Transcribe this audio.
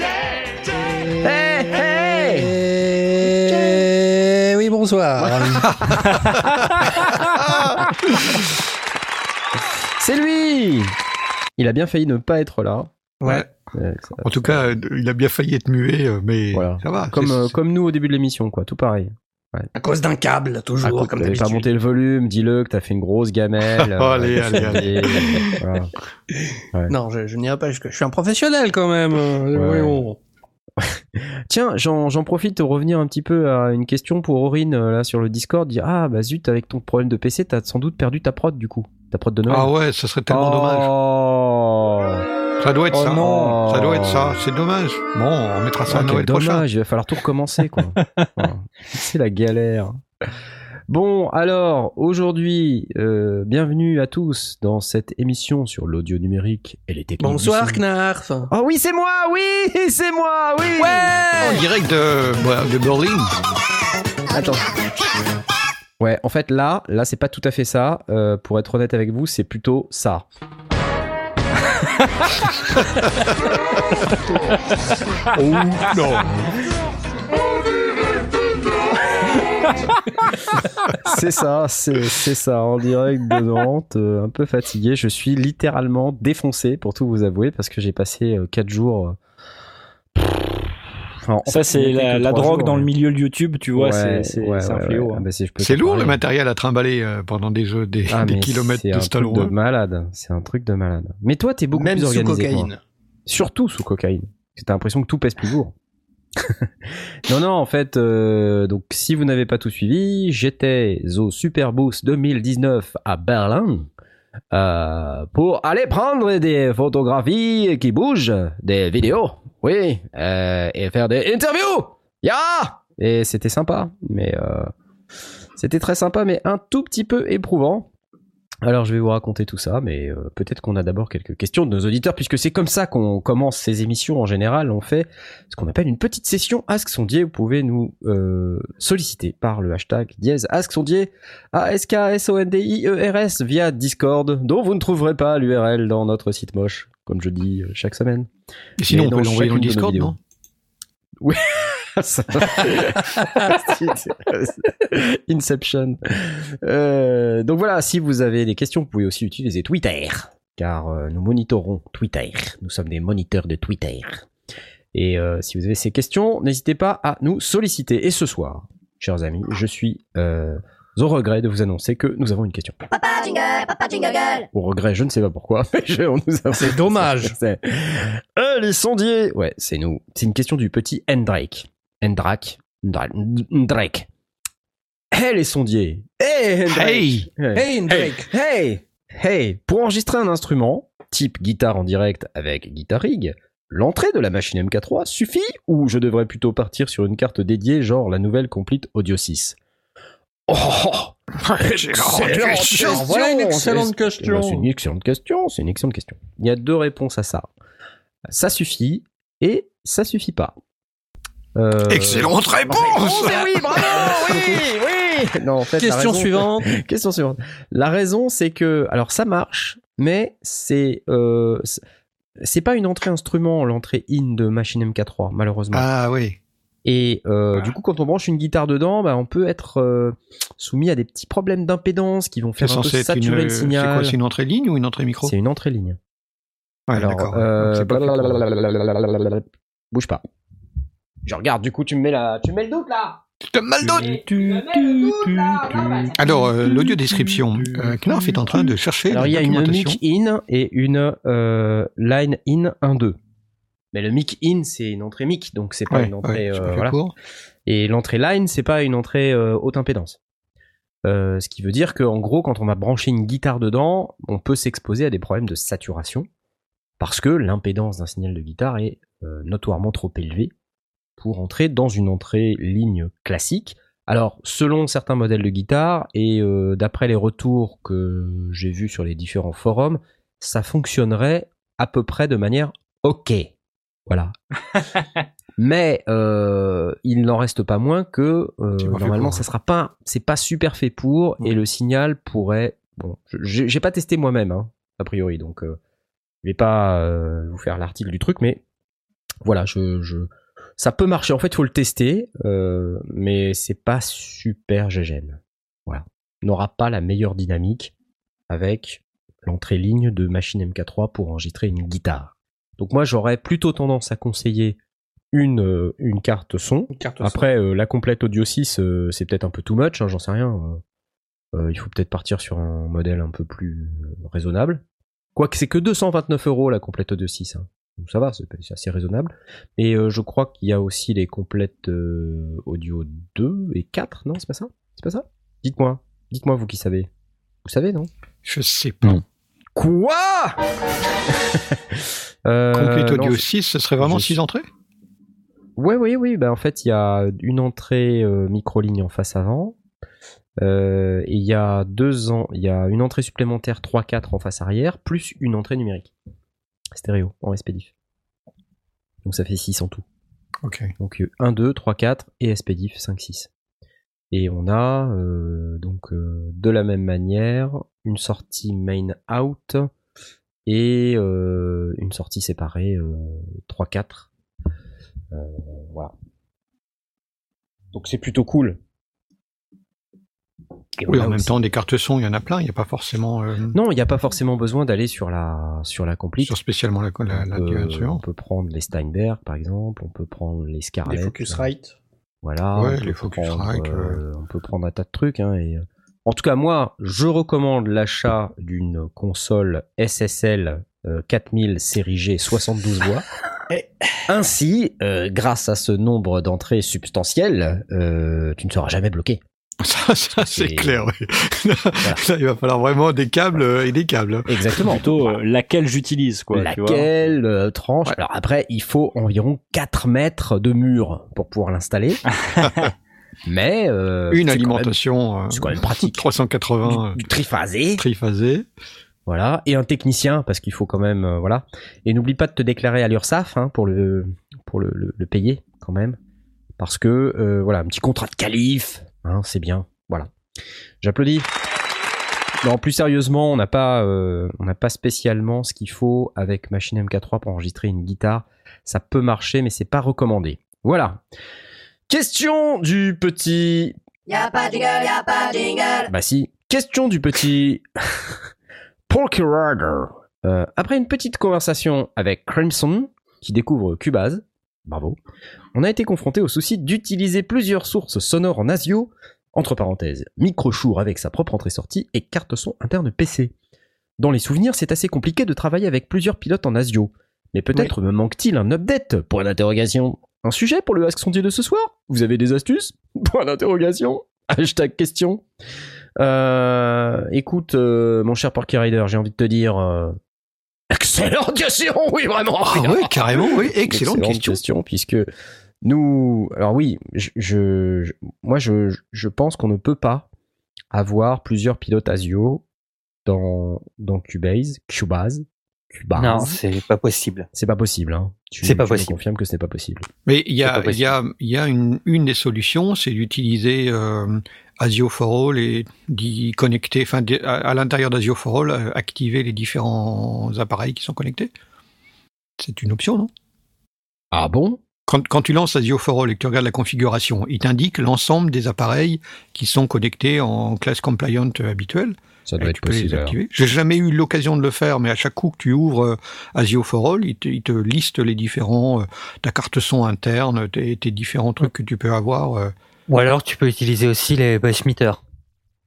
Hey, hey Eh oui, bonsoir. C'est lui Il a bien failli ne pas être là. Ouais. Euh, ça- En tout cas, il a bien failli être muet, euh, mais Voilà. ça va. comme, euh, comme nous au début de l'émission, quoi, tout pareil. à cause d'un câble, toujours, comme d'habitude. monté le volume, dis-le que t'as fait une grosse gamelle. euh, Allez, allez, allez. voilà. Non, je, je n'irai pas jusque. Je suis un professionnel quand même. euh, Ouais. Tiens, j'en j'en profite de revenir un petit peu à une question pour Aurine euh, là sur le Discord. Dire ah bah zut avec ton problème de PC, t'as sans doute perdu ta prod du coup, ta prod de Noël. Ah ouais, ça serait tellement dommage. dommage. Ça doit être Oh ça. non. Ça doit être ça. C'est dommage. Bon, on mettra ça Ah, à Noël prochain. dommage, il va falloir tout recommencer quoi. Voilà. C'est la galère. Bon, alors aujourd'hui, euh, bienvenue à tous dans cette émission sur l'audio numérique et les techniques. Bonsoir. Knarf. Oh oui, c'est moi, oui, c'est moi, oui. En direct de, bah, de Berlin. Attends. Ouais, en fait là, là c'est pas tout à fait ça. Euh, pour être honnête avec vous, c'est plutôt ça. Oh non. C'est ça, c'est ça, en direct de Nantes, euh, un peu fatigué. Je suis littéralement défoncé, pour tout vous avouer, parce que j'ai passé 4 jours. euh, Ça, c'est la, drogue jours, dans le milieu de YouTube, tu vois, Ouais, c'est ouais, un fléau. ouais. hein. Ah, bah, c'est lourd le matériel à trimballer euh, pendant des, jeux, des, Ah, des mais kilomètres c'est de un Stallone. truc de malade. C'est un truc de malade. Mais toi, t'es beaucoup Même plus sous organisé. que moi. cocaïne. Surtout sous cocaïne. T'as l'impression que tout pèse plus lourd. non, non, en fait, euh, donc si vous n'avez pas tout suivi, j'étais au Superboost 2019 à Berlin euh, pour aller prendre des photographies qui bougent, des vidéos, oui, euh, et faire des interviews. Ya Et c'était sympa, mais euh, c'était très sympa, mais un tout petit peu éprouvant. Alors je vais vous raconter tout ça, mais euh, peut-être qu'on a d'abord quelques questions de nos auditeurs, puisque c'est comme ça qu'on commence ces émissions en général. On fait ce qu'on appelle une petite session Ask Sondier. Vous pouvez nous euh, solliciter par le hashtag dièse Ask Sondier, A-S-K-S-O-N-D-I-E-R-S, via Discord, dont vous ne trouverez pas l'URL dans notre site moche, comme je dis euh, chaque semaine. Et sinon, on peut l'envoyer dans le Discord, non? Ça- Inception. Euh, donc voilà, si vous avez des questions, vous pouvez aussi utiliser Twitter, car euh, nous monitorons Twitter. Nous sommes des moniteurs de Twitter. Et euh, si vous avez ces questions, n'hésitez pas à nous solliciter. Et ce soir, chers amis, je suis euh, au regret de vous annoncer que nous avons une question. Papa jingle, papa jingle. Au regret, je ne sais pas pourquoi, mais je- on nous a- C'est dommage. c'est- Euh, les sondiers Ouais, c'est nous. C'est une question du petit Endrake. Endrak Ndra- Ndrake. Hey les sondiers Hey Hendrik Hey Hey Hey, Drake. Hey Hey Pour enregistrer un instrument, type guitare en direct avec Guitar Rig, l'entrée de la machine MK3 suffit ou je devrais plutôt partir sur une carte dédiée genre la nouvelle Complete Audio 6 Oh Excellente question. Voilà une excellente C'est- question. C'est une excellente question, c'est une excellente question. Il y a deux réponses à ça. Ça suffit et ça suffit pas. Euh, Excellente réponse Oh, mais oui, bravo, oui, oui. Non, en fait, la Question raison- suivante. Question suivante. La raison, c'est que, alors ça marche, mais c'est euh, c'est- c'est pas une entrée instrument, l'entrée in de Machine MK3, malheureusement. Ah oui. Et euh, du coup, quand on branche une guitare dedans, bah, on peut être euh, soumis à des petits problèmes d'impédance qui vont C'est faire un peu une. saturer le C'est signal. quoi C'est une entrée ligne ou une entrée micro? C'est une entrée ligne. Ouais, Alors, euh, c'est pas blablabla. bouge pas. Je regarde, du coup, tu me mets la, tu me mets le doute là. Tu, tu, tu, tu. Alors, euh, l'audio description. Euh, Knarf est en train de chercher Alors il y a une mic in et une euh, line in 1-2. Mais le mic in c'est une entrée mic donc c'est pas Ouais, une entrée ouais, euh, voilà. Et l'entrée line c'est pas une entrée euh, haute impédance. Euh, ce qui veut dire qu'en gros quand on va brancher une guitare dedans, on peut s'exposer à des problèmes de saturation parce que l'impédance d'un signal de guitare est euh, notoirement trop élevée pour entrer dans une entrée ligne classique. Alors, selon certains modèles de guitare et euh, d'après les retours que j'ai vus sur les différents forums, ça fonctionnerait à peu près de manière ok. Voilà. Mais euh, il n'en reste pas moins que euh, normalement ça sera pas, c'est pas super fait pour et le signal pourrait. Bon, je- j'ai pas testé moi-même, hein, a priori, donc je vais pas vous faire l'article du truc, mais voilà, je, je ça peut marcher. En fait, il faut le tester, euh, mais c'est pas super gégène. Voilà. N'aura pas la meilleure dynamique avec l'entrée ligne de machine MK3 pour enregistrer une guitare. Donc moi, j'aurais plutôt tendance à conseiller une, euh, une carte son. Carte Après, euh, la complète Audio 6, euh, c'est peut-être un peu too much, hein, j'en sais rien. Euh, il faut peut-être partir sur un modèle un peu plus raisonnable. Quoique c'est que 229 euros la complète Audio 6. hein. Donc ça va, c'est assez raisonnable. Et euh, je crois qu'il y a aussi les complètes euh, Audio 2 et 4, non C'est pas ça? C'est pas ça? Dites-moi. Dites-moi, vous qui savez. Vous savez, non? Je sais pas. Non. Quoi? Euh, Complete non, Audio je- 6, ce serait vraiment je 6 suis- entrées? Ouais, oui, oui. Bah, en fait, il y a une entrée euh, micro-ligne en face avant. Euh, et il y a deux ans, il y a une entrée supplémentaire 3-4 en face arrière, plus une entrée numérique. Stéréo, en SPDIF. Donc ça fait 6 en tout. Ok. Donc euh, 1, 2, 3, 4 et SPDIF 5, 6. Et on a euh, donc euh, de la même manière une sortie main out et euh, une sortie séparée euh, 3, 4. Euh, voilà. Donc c'est plutôt cool. Et Oui, en même aussi- temps, des cartes son, il y en a plein. Il n'y a pas forcément euh, Non, il n'y a pas forcément besoin d'aller sur la sur la complete. sur spécialement la, la, la, on, peut, l'instrument. on peut prendre les Steinberg par exemple, on peut prendre les Scarlett. Des Focusrite. Voilà. Ouais, on peut les prendre, Focusrite, euh, On peut prendre un tas de trucs. Hein, et, euh, En tout cas, moi, je recommande l'achat d'une console SSL euh, 4000 série G 72 voix. Ainsi, euh, grâce à ce nombre d'entrées substantielles, euh, tu ne seras jamais bloqué. Ça, ça c'est clair. Oui. Là, il va falloir vraiment des câbles euh, et des câbles. Exactement. Plutôt euh, laquelle j'utilise, quoi. tu vois. Laquelle euh, tranche Ouais. Alors après, il faut environ 4 mètres de mur pour pouvoir l'installer. Mais euh, Une alimentation euh, c'est quand même pratique. 380 du triphasé. triphasé. Voilà, et un technicien parce qu'il faut quand même euh, voilà. Et n'oublie pas de te déclarer à l'URSSAF hein, pour le pour le, le- le payer quand même parce que euh, voilà un petit contrat de qualif, hein, c'est bien. Voilà, j'applaudis. Non, plus sérieusement, on n'a pas euh, on n'a pas spécialement ce qu'il faut avec machine MK3 pour enregistrer une guitare. Ça peut marcher, mais c'est pas recommandé. Voilà. Question du petit Y'a pas de jingle, y'a pas de jingle. bah si. Question du petit Porky Rider. Euh, après une petite conversation avec Crimson, qui découvre Cubase, bravo, on a été confronté au souci d'utiliser plusieurs sources sonores en ASIO, entre parenthèses, micro-chour avec sa propre entrée-sortie et carte son interne PC. Dans les souvenirs, c'est assez compliqué de travailler avec plusieurs pilotes en ASIO. Mais peut-être me manque-t-il un update? Point d'interrogation. Un sujet pour le Ask Sondier de ce soir? Vous avez des astuces? Point d'interrogation. Hashtag question. Euh, écoute, euh, mon cher Porky Rider, j'ai envie de te dire. euh, excellente question, oui, vraiment. Ah oui, carrément, oui. Excellente, question. puisque nous. Alors, oui, je, je- moi, je, je pense qu'on ne peut pas avoir plusieurs pilotes ASIO dans, dans Cubase. Cubase. Cubase. Non, c'est pas possible. c'est pas possible. Hein. Tu, C'est pas tu me possible. confirmes que ce n'est pas possible. Mais il y a, il y a, il y a une, une des solutions, c'est d'utiliser euh, Asio for All et d'y connecter, enfin, à, l'intérieur d'Asio for All, euh, activer les différents appareils qui sont connectés. C'est une option, non? Ah bon? Quand, quand tu lances Asio for All et que tu regardes la configuration, il t'indique l'ensemble des appareils qui sont connectés en classe compliant euh, habituelle. Ça doit Et être possible. J'ai jamais eu l'occasion de le faire, mais à chaque coup que tu ouvres euh, Asio for All, il te, il te liste les différents, ta carte son interne, tes, tes différents trucs que tu peux avoir. Ou alors tu peux utiliser aussi les voice meters.